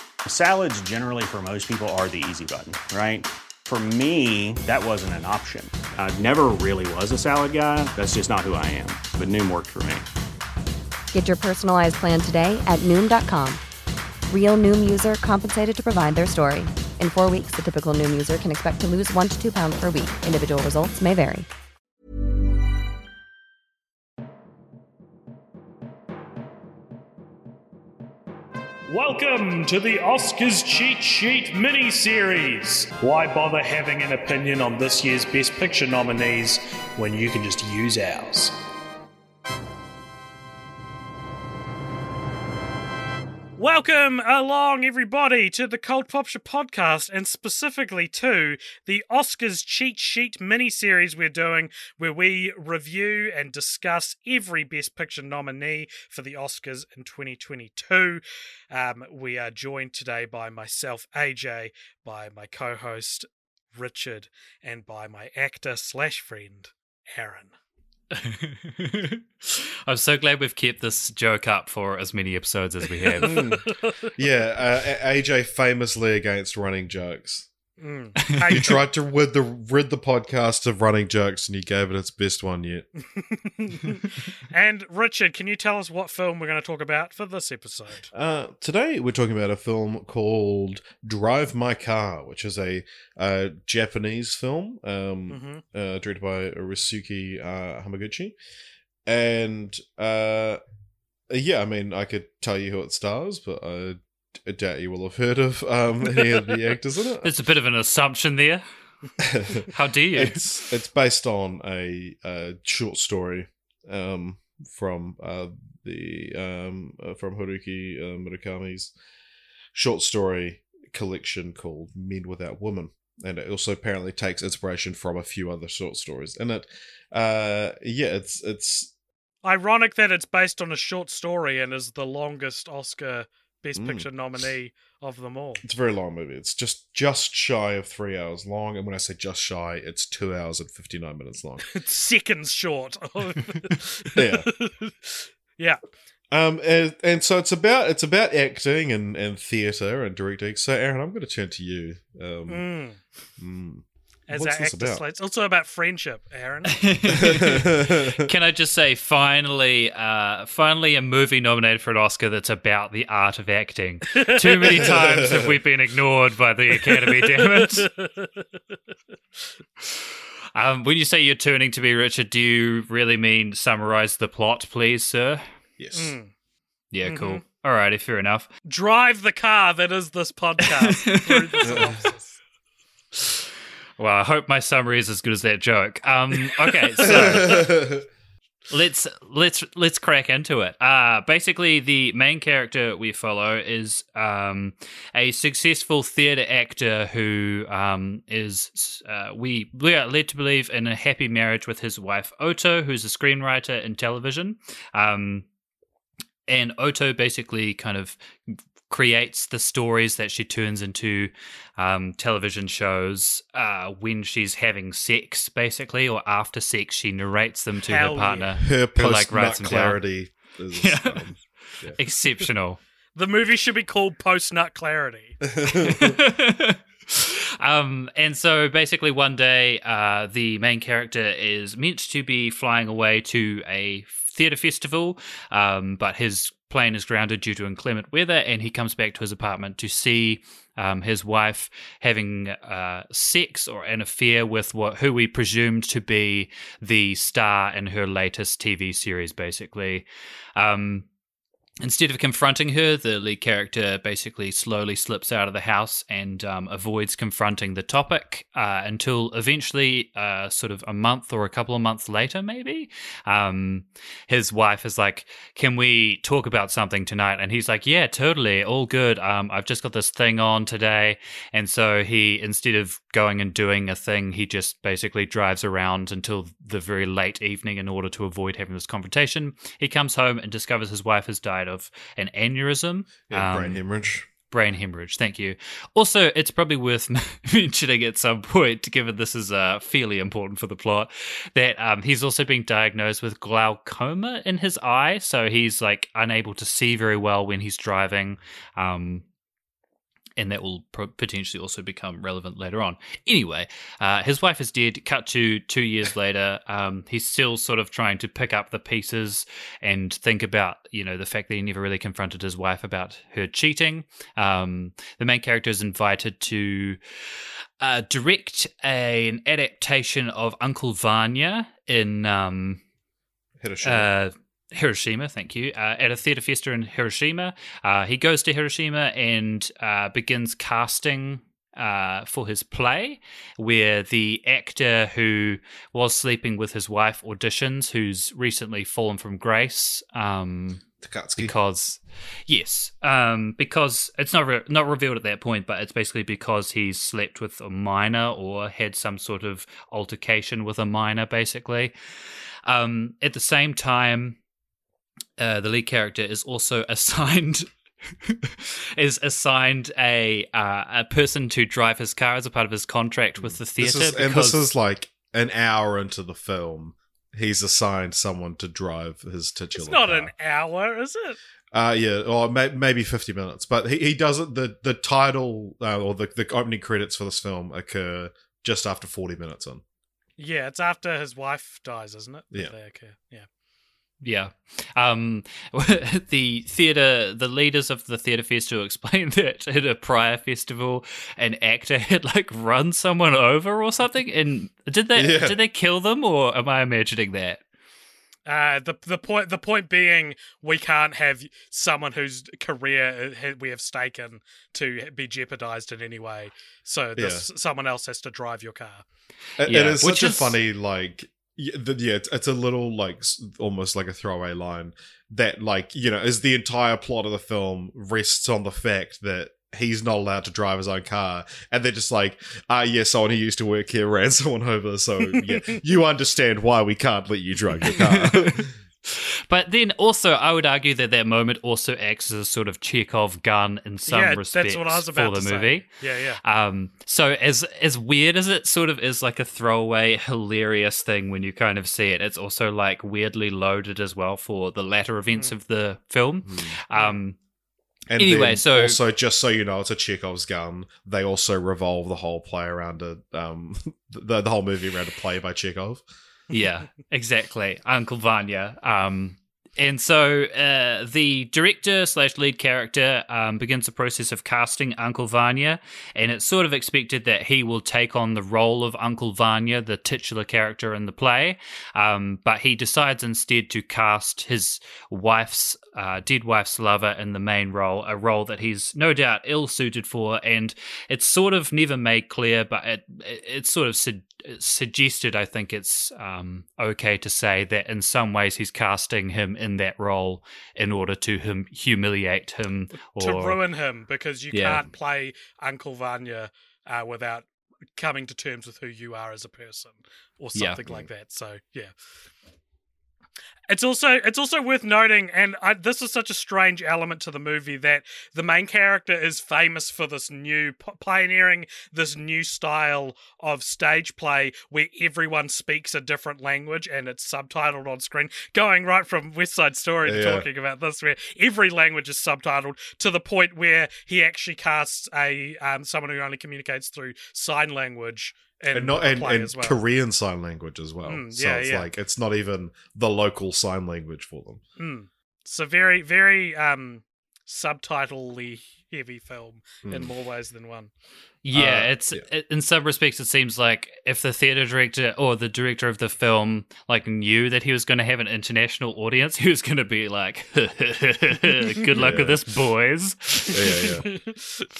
Salads, generally, for most people, are the easy button, right? For me, that wasn't an option. I never really was a salad guy. That's just not who I am. But Noom worked for me. Get your personalized plan today at Noom.com. Real Noom user compensated to provide their story. In four weeks, the typical Noom user can expect to lose one to two pounds per week. Individual results may vary. Welcome to the Oscars Cheat Sheet mini series. Why bother having an opinion on this year's Best Picture nominees when you can just use ours? Welcome along, everybody, to the Cold Popture podcast, and specifically to the Oscars Cheat Sheet mini series we're doing, where we review and discuss every Best Picture nominee for the Oscars in 2022. Um, we are joined today by myself, AJ, by my co host, Richard, and by my actor slash friend, Aaron. I'm so glad we've kept this joke up for as many episodes as we have. Yeah, uh, AJ famously against running jokes. Mm. You tried to rid the rid the podcast of running jokes, and you gave it its best one yet. and Richard, can you tell us what film we're going to talk about for this episode? Uh, today we're talking about a film called Drive My Car, which is a uh, Japanese film um, Mhm. uh, directed by Ryusuke uh, Hamaguchi, and uh, yeah, I mean I could tell you who it stars, but I, I doubt you will have heard of um, any of the actors in it. There's a bit of an assumption there. How do you? it's it's based on a, a short story um, from uh, the um, uh, from Haruki uh, Murakami's short story collection called Men Without Women, and it also apparently takes inspiration from a few other short stories. in it, uh, yeah, it's it's Ironic that it's based on a short story and is the longest Oscar Best Mm. Picture nominee of them all. it's a very long movie. It's just just shy of three hours long, and when I say just shy, it's two hours and fifty nine minutes long. It's seconds short. Yeah. yeah. Um, and, and so it's about it's about acting and, and theatre and directing. So, Aaron, I'm going to turn to you. Um, Mm. mm. As What's our actor about? slate. It's also about friendship, Aaron. Can I just say, finally, uh, finally, a movie nominated for an Oscar that's about the art of acting. Too many times have we been ignored by the Academy. Damn it! Um, when you say you're turning to me, Richard, do you really mean summarize the plot, please, sir? yes. Mm. Yeah, Mhm. cool. Alrighty, fair enough. Drive the car that is this podcast through the synopsis. Well, I hope my summary is as good as that joke. Um, okay, so let's let's let's crack into it. Uh basically the main character we follow is um a successful theater actor who um is uh, we we are led to believe in a happy marriage with his wife Oto, who's a screenwriter in television. Um and Oto basically kind of creates the stories that she turns into um, television shows uh, when she's having sex, basically, or after sex, she narrates them to Hell her partner. Her Who, post like, writes nut them down. clarity is. Yeah. um, Exceptional. The movie should be called Post Nut Clarity. um, and so basically, one day, uh, the main character is meant to be flying away to a theatre festival, um, but his plane is grounded due to inclement weather, and he comes back to his apartment to see um, his wife having uh, sex or an affair with what who we presumed to be the star in her latest TV series, basically. Um, Instead of confronting her, the lead character basically slowly slips out of the house and um, avoids confronting the topic uh, until eventually, uh, sort of a month or a couple of months later, maybe, um, his wife is like, Can we talk about something tonight? And he's like, Yeah, totally, all good. Um, I've just got this thing on today. And so he, instead of going and doing a thing, he just basically drives around until the very late evening in order to avoid having this confrontation. He comes home and discovers his wife has died of an aneurysm. yeah, Um, brain hemorrhage. brain hemorrhage. Thank you. Also, it's probably worth mentioning at some point, given this is uh, fairly important for the plot, that um, he's also being diagnosed with glaucoma in his eye, so he's like unable to see very well when he's driving. Um, and that will pro- potentially also become relevant later on. Anyway, uh, his wife is dead. Cut to two years later, um, he's still sort of trying to pick up the pieces and think about, you know, the fact that he never really confronted his wife about her cheating. Um, the main character is invited to uh, direct a, an adaptation of Uncle Vanya in. Um, Hiroshima. uh, Hiroshima, thank you, uh, at a theatre festa in Hiroshima. Uh, he goes to Hiroshima and uh, begins casting uh, for his play, where the actor who was sleeping with his wife auditions, who's recently fallen from grace. Um, Takatsuki. because yes um because it's not re- not revealed at that point but it's basically because he's slept with a minor or had some sort of altercation with a minor basically um at the same time uh, the lead character is also assigned is assigned a uh, a person to drive his car as a part of his contract with the This theater is, and this is like an hour into the film. He's assigned someone to drive his titular. It's not car. an hour, is it? Uh, yeah, or may- maybe fifty minutes. But he, he doesn't. The the title uh, or the the opening credits for this film occur just after forty minutes in. Yeah, it's after his wife dies, isn't it? Yeah. They occur. Yeah. Yeah. Um, the theatre, the leaders of the theatre festival explained that at a prior festival, an actor had like run someone over or something. And did they Yeah. did they kill them, or am I imagining that? Uh, the the point the point being, we can't have someone whose career uh, we have staken to be jeopardized in any way. So this someone else has to drive your car. It, Yeah, it is which such a is- funny like. Y- the- Yeah, it's, it's a little like almost like a throwaway line that like you know is the entire plot of the film rests on the fact that he's not allowed to drive his own car and they're just like ah yeah someone who used to work here ran someone over so yeah you understand why we can't let you drive your car But then also, I would argue that that moment also acts as a sort of Chekhov gun in some yeah, respects that's what I was about for the to movie. say. Yeah, yeah. Um, so as as weird as it sort of is like a throwaway, hilarious thing when you kind of see it, it's also like weirdly loaded as well for the latter events Mm. of the film. Um, And Anyway, so- also just so you know, it's a Chekhov's gun. They also revolve the whole play around a um the the whole movie around a play by Chekhov. Yeah, exactly, Uncle Vanya. Um, and so uh, the director slash lead character um, begins the process of casting Uncle Vanya, and it's sort of expected that he will take on the role of Uncle Vanya, the titular character in the play. Um, but he decides instead to cast his wife's uh, dead wife's lover in the main role, a role that he's no doubt ill suited for, and it's sort of never made clear, but it, it it's sort of su- suggested. I think it's um, okay to say that in some ways he's casting him in that role in order to hum- humiliate him or to ruin him because you Yeah. can't play Uncle Vanya uh, without coming to terms with who you are as a person or Yeah. something like that. So yeah. It's also it's also worth noting, and I, this is such a strange element to the movie that the main character is famous for this new pioneering this new style of stage play where everyone speaks a different language and it's subtitled on screen. Going right from West Side Story to Yeah. talking about this, where every language is subtitled to the point where he actually casts a um, someone who only communicates through sign language in and not and, and well. Korean sign language as well. Mm, so it's yeah. like it's not even the local sign language for them. Mm. So very, very um subtitle-y heavy film in Mm. more ways than one. Yeah, Uh, it's yeah. it- in some respects it seems like if the theater director or the director of the film like knew that he was going to have an international audience, he was going to be like, "Good luck Yeah. with this, boys." Yeah, yeah.